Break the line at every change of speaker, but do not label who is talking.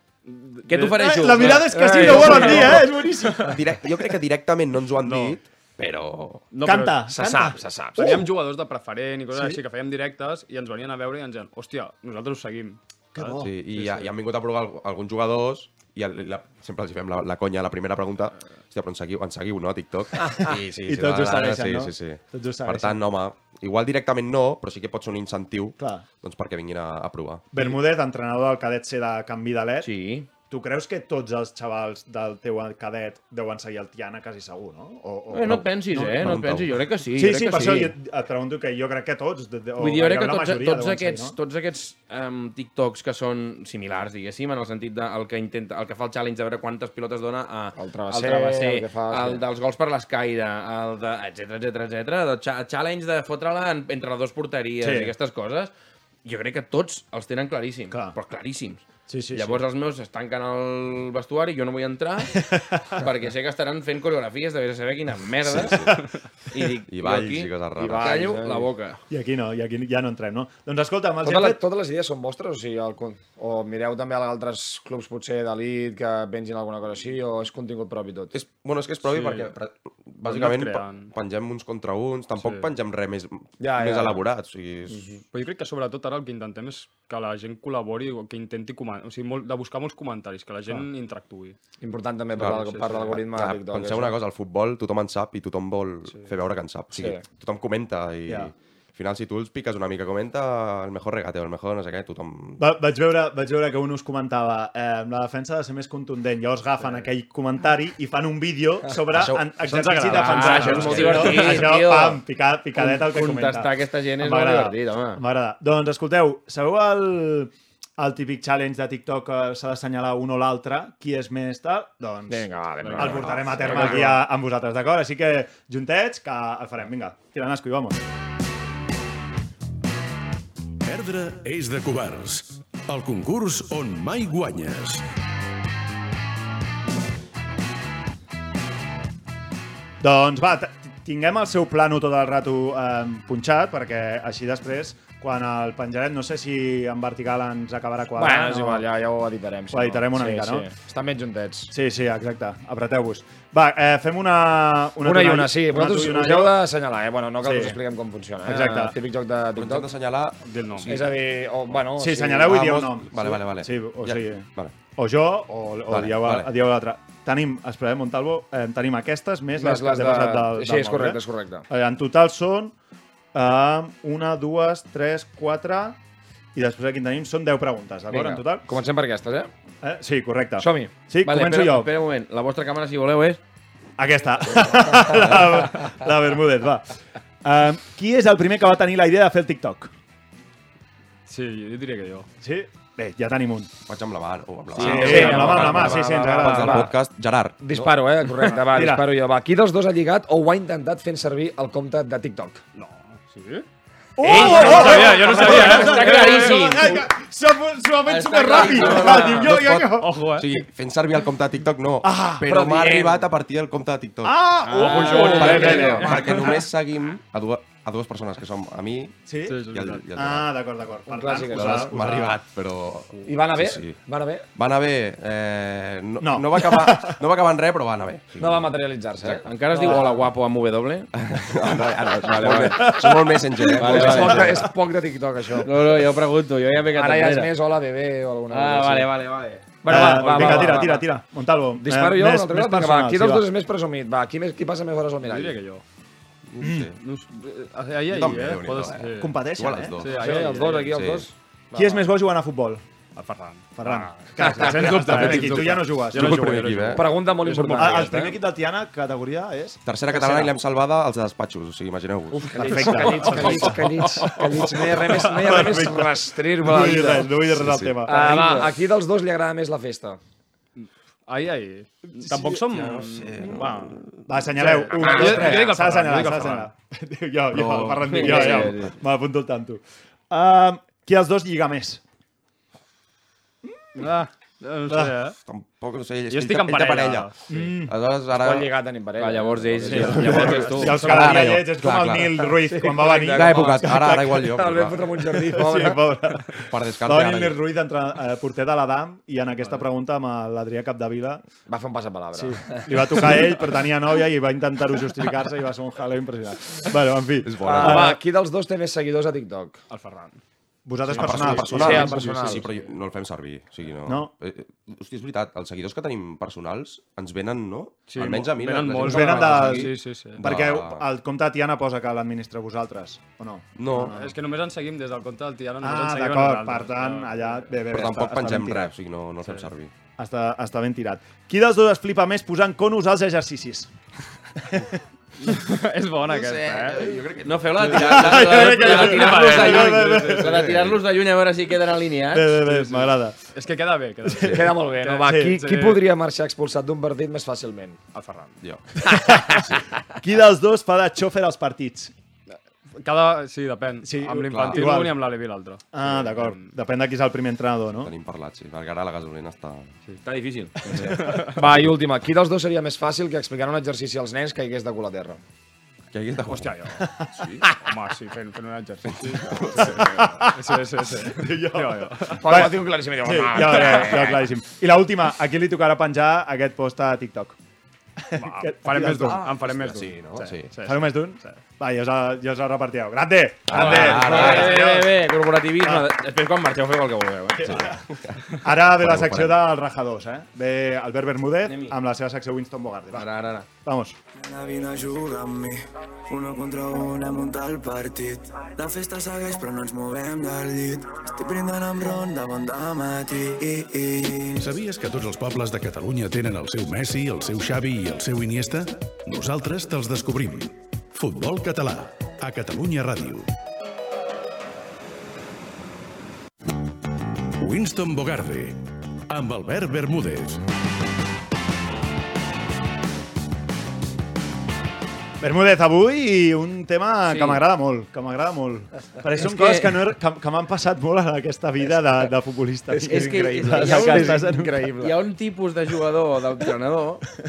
Què t'ofereixo?
Eh, la mirada és que sí, no ho volen dir, eh? És boníssim.
Direc jo crec que directament no ens ho han dit, però...
No,
Canta, canta.
però Se sap, se sap.
Uh!
Teníem jugadors de preferent i coses
Sí?
sí? així que fèiem directes i ens venien a veure i ens deien, hòstia, nosaltres us seguim.
Que bo.
Sí, i, ja, i han vingut a provar al- alguns jugadors i el, la, sempre els hi fem la, la conya a la primera pregunta. Hòstia, però ens seguiu, ens seguiu no, a TikTok? I, sí,
I
la-
tots ho
la-
segueixen,
sí,
no?
Sí, sí,
Tots ho
Per
segueixen.
tant, home, igual directament no, però sí que pot ser un incentiu
Clar.
doncs, perquè vinguin a, a provar.
Bermúdez, entrenador del cadet C de Can Vidalet.
Sí.
Tu creus que tots els xavals del teu cadet deuen seguir el Tiana quasi segur, no?
Oh,
O, o...
Eh, no et pensis, eh? No et pensis, jo crec que sí.
Sí,
jo crec
sí,
que
per això jo et pregunto que jo crec que tots, de, de, o
Vull dir, jo
gairebé
crec que
la
tots,
majoria
tots,
deuen
aquests,
seguir, no?
tots aquests um, TikToks que són similars, diguéssim, en el sentit de el que, intenta, el que fa el challenge de veure quantes pilotes dona a,
El travesser,
al travesser,
el que fa, sí.
el dels gols per l'escaire, el de... etc etc etc, el cha- challenge de fotre-la en- entre les dues porteries
Sí.
i aquestes coses, jo crec que tots els tenen claríssims,
Clar.
però claríssims.
Sí, sí,
Llavors els meus es tanquen al vestuari, jo no vull entrar, perquè sé que estaran fent coreografies de vés a saber quina merda. Sí, sí. I dic,
I balls
jo aquí,
i coses rares.
callo
Balls, eh?
la boca.
I aquí no, i aquí ja no entrem, no? Doncs escolta'm, els
Tota
hem
la,
fet...
totes les idees són vostres? O, sigui, el, con- o mireu també altres clubs potser d'elit que pengin alguna cosa així o és contingut propi tot?
És, bueno, és que és propi
Sí.
sí. perquè pre- bàsicament pa-
creant.
pengem uns contra uns, tampoc
Sí.
sí. pengem res més,
Ja,
ja,
ja,
més
ja.
elaborat. O sigui, és...
Però jo crec que sobretot ara el que intentem és que la gent col·labori, o que intenti comen- o sigui, molt, de buscar molts comentaris, que la gent interactuui.
Important també
Doncs
per,
Clar,
Clar, per l'algoritme de
Ah,
TikTok.
Penseu
això.
una cosa, el futbol tothom en sap i tothom vol sí. fer veure que en sap. O sigui,
Sí.
sí. tothom comenta i...
Ja.
Al final, si tu els piques una mica, comenta el mejor regate o el mejor no sé què, tothom...
Va, vaig, veure, vaig veure que un us comentava eh, la defensa ha de ser més contundent. Llavors agafen aquell comentari i fan un vídeo sobre
Això-
en-
això ens
exercici
agrada,
Ah,
defensiu.
això és molt
No?
divertit,
Això,
tio.
pam, pica, picadet al que
Contestar
comenta.
aquesta gent és
Em
molt
m'agrada,
divertit, home.
M'agrada. Doncs escolteu, sabeu el, el típic challenge de TikTok que s'ha d'assenyalar un o l'altre? Qui és més tal? Doncs
Vinga, va, vinga,
el
va.
portarem a terme aquí a, amb vosaltres, d'acord? Així que, juntets, que el farem. Vinga, tirant escu i vamos.
Perdre és de covards. El concurs on mai guanyes.
Doncs va, t- tinguem el seu plano tot el rato eh, punxat, perquè així després, quan el penjarem, no sé si en vertical ens acabarà quadrant.
Bueno, és
o-
igual, ja, ja ho editarem. si
Ho editarem una
sí,
mica, no?
Sí. Estan ben juntets.
Sí, sí, exacte. Apreteu-vos. Va, eh, fem una...
Una, una i una, sí.
Una
Vosaltres
tu i
una
una
us heu
jo.
d'assenyalar, eh? Bueno, no cal
Sí.
sí. que us expliquem com funciona. Eh?
Exacte.
El típic joc de
Però ens hem
TikTok.
d'assenyalar...
Del nom.
És a dir, o, bueno...
Sí, assenyaleu i
Ah,
dieu
mos-
nom.
Vale, vale, vale.
Sí, o
Ja,
sigui...
Vale.
O jo, o, o
Vale,
dieu,
vale.
vale. dieu l'altre. Tenim, esperem, Montalvo, eh, tenim aquestes, més les,
Les-
que
les
has de...
de-
passat del, del
Sí, és
mòbil,
correcte,
eh?
és correcte.
Eh, En total són eh, una, dues, tres, quatre... I després aquí en tenim, són 10 preguntes, d'acord, en total?
Comencem per aquestes, eh?
Eh, sí,
Ah.
correcte.
Som-hi.
Sí, començo
espera,
jo.
Espera un moment. La vostra càmera, si voleu, és...
Aquesta. la, la Bermúdez, va. Um, qui és el primer que va tenir la idea de fer el TikTok?
Sí, jo diria que jo.
Sí? Bé, ja tenim un.
Faig amb la mà, o amb la
Sí,
mà.
sí, amb la mà, amb la mà, sí, sí, ens
Abans del
agrada. Va.
podcast, Gerard.
Disparo, eh? Correcte, va,
Tira.
disparo jo. Va, qui dels dos ha lligat o ho ha intentat fent servir el compte de TikTok?
Sí?
Oh,
no
oh,
sabia,
oh,
jo no
oh,
sabia,
oh,
eh? Està
oh,
claríssim.
oh, oh, oh, oh, S'ho s'ho ha fet
Està
superràpid.
claríssim.
Va, diu, Jo, jo, jo.
Ojo,
O
eh?
sigui, fent servir el compte de TikTok, no. Ah, però
però
m'ha
dient.
arribat a partir del compte de TikTok.
Ah, ojo, jo.
perquè,
Déu, Déu, Déu.
perquè només seguim a dues, a dues persones, que som a mi i
Sí?
el, i el Gerard.
Ah, d'acord, d'acord. Per tant,
Clàssic,
us ha-
aleshores,
us
M'ha
ha-
arribat, però...
I va anar bé?
Va anar bé?
Va anar bé. Eh, no,
No.
no. va acabar, no va acabar en res, però va anar bé.
No va materialitzar-se, eh?
Encara es diu hola guapo amb W? no,
no, ja no, vale, vale. Som molt messenger, eh?
Vale,
Molt
vale,
messenger.
vale.
És poc de TikTok, això.
No, no, jo pregunto, jo ja m'he quedat
Ara ja és
enrere.
més hola bebé o alguna
Ah,
cosa així.
vale, vale, vale.
Bueno, va, va, vinga, tira, tira, tira. Montalvo.
Disparo
Eh,
jo
més-
una altra
més
vegada? Vinga, va,
personal,
qui
sí,
dels
va.
dos és més presumit? Va, qui, més, qui passa més hores al mirall?
Jo diria que jo.
Mm.
No, ahir, ahir,
Jo també,
eh?
Déu-n'hi-do,
Podes,
eh?
sí.
Competeixen, Igual els eh? dos.
Sí, ahir, els dos, aquí, els dos.
Qui és més bo jugant a futbol?
El Ferran.
Ferran.
Ah.
Clar, clar, sens dubte,
Sens
eh, Quiqui, tu
dubte.
ja no jugues.
Jo no Jugo al jugo, primer jo no equip, jugo. eh?
Pregunta molt
És un
important,
bon- Ah, El
aquesta,
primer
eh?
equip del Tiana, categoria, és?
Tercera catalana i l'hem salvada als despatxos, o sigui, imagineu-vos.
Uf, que llits, que llits, que llits, que llits, que llits.
No hi ha res més, no hi ha res més
Perfecte.
rastrir-me
No
la
vull dir
vida.
res, no vull dir res del tema.
Ah, va,
Terrible.
a qui dels dos li agrada més la festa?
Ahir, ahir. Tampoc som... Ja no
sé.
Va,
Va, assenyaleu. Un,
Ah,
dos,
jo-
tres.
jo dic el
S'ha d'assenyalar,
Ferran, jo dic el
s'ha d'assenyalar. Diu, Jo, jo,
Però-
el Ferran diu,
Sí,
jo,
sí,
jo.
sí, sí.
M'apunto al tanto. Um, qui dels dos lliga més?
Ah, no sé, eh?
Tampoc, no sé, ell,
Jo
ell
estic
té-
en
ell té
parella.
Sí.
Mm.
Aleshores, ara...
Vol lligar tenint parella. Va, llavors ells-
Sí.
llavors ells tu.
Sí,
Ja us quedaria
Ara jo.
lleig, és com
Clar,
el
clar.
Nil Ruiz, quan va
correcte,
venir.
Una època, ara, ara igual jo.
El
però
vam
clar.
fotre en un jardí, pobre. Sí, pobre.
Per descarte,
Doni
ara
Nil Ruiz, entre, eh, porter de l'Adam, i en aquesta pregunta amb l'Adrià Capdevila...
Va fer un passapalabra.
Sí, li va tocar a ell, però tenia nòvia i va intentar-ho justificar-se i va ser un jaleo impressionant. Bueno, en fi.
És eh?
Bona. Ah, va, qui dels dos té més seguidors a TikTok?
El Ferran.
Vosaltres
Sí,
personal.
personal.
Sí, el
Sí,
personal.
Sí, sí, però jo- no el fem servir. O sigui, no.
No.
Eh, eh, Hosti, és veritat, els seguidors que tenim personals ens venen, no?
Sí,
Almenys a mi. la- la gent
Us
que
venen de...
m'agrada seguir, de-
Perquè el compte de Tiana posa que l'administra vosaltres, o no?
És que només ens seguim des del compte del Tiana. només ens
Ah,
seguim
d'acord,
nosaltres.
per tant, allà... Bé, bé, bé,
Però
està-
tampoc
està ben
pengem
tirat.
res, o sigui, no, no el fem servir.
Està, està ben tirat. Qui dels dos es flipa més posant conos als exercicis?
és bona aquesta,
eh? Jo crec
No, feu la de tirar- la de- la de- la de tirar-los de
eh,
lluny. La de tirar-los de lluny a veure si queden alineats.
Bé, bé, bé, m'agrada.
És que queda bé. Queda, bé.
Queda molt bé, no? Va,
Sí,
qui,
sí.
qui podria marxar expulsat d'un partit més fàcilment?
El Ferran.
Jo.
Qui dels dos fa de xòfer als partits?
Cada... Sí, depèn. Sí,
clar.
amb l'infantil
Igual.
un i amb l'Alevi l'altre.
Ah, d'acord. Depèn de qui és el primer entrenador, no?
Tenim parlat, sí. Perquè ara la gasolina està...
Sí. Està difícil.
Va, i última. Qui dels dos seria més fàcil que explicar un exercici als nens que caigués de cul a terra?
Que hagués de...
Hòstia, jo.
Sí?
Home, sí, fent, fent un exercici. Sí, sí, sí. sí.
Jo,
jo.
Però ho diu claríssim, diu,
Sí,
home,
ja, ja, ja,
eh.
claríssim. I l'última, a qui li tocarà penjar aquest post a TikTok?
Va, farem més d'un, en eh, farem més d'un.
Sí, no? Sí.
Fareu més d'un? Va, ja us, el- ja us el repartireu. Grande! Grande!
Ara,
Grande,
bé, bé,
senyor.
bé, corporativisme. Després quan marxeu feu el que vulgueu. Eh?
Ara ve la
Fareu,
secció
fareu.
dels rajadors, eh? Ve Albert Bermúdez amb la seva secció Winston Bogarde. Va.
Ara, ara, ara.
Vamos.
Nena, vine, ajuda'm-me. Una contra una, muntar el partit. La festa segueix, però no ens movem del llit. Estic brindant amb ron de bon dematí.
Sabies que tots els pobles de Catalunya tenen el seu Messi, el seu Xavi i el seu Iniesta? Nosaltres te'ls descobrim. Futbol català, a Catalunya Ràdio. Winston Bogarde, amb Albert Bermúdez.
Bermúdez, avui un tema
Sí.
que m'agrada molt, que m'agrada molt. Perquè
És
són
que-
coses que, no he, que, que m'han passat molt en aquesta vida de, de futbolista.
hi ha un-
Estàs en un-
Hi ha un tipus de jugador o d'entrenador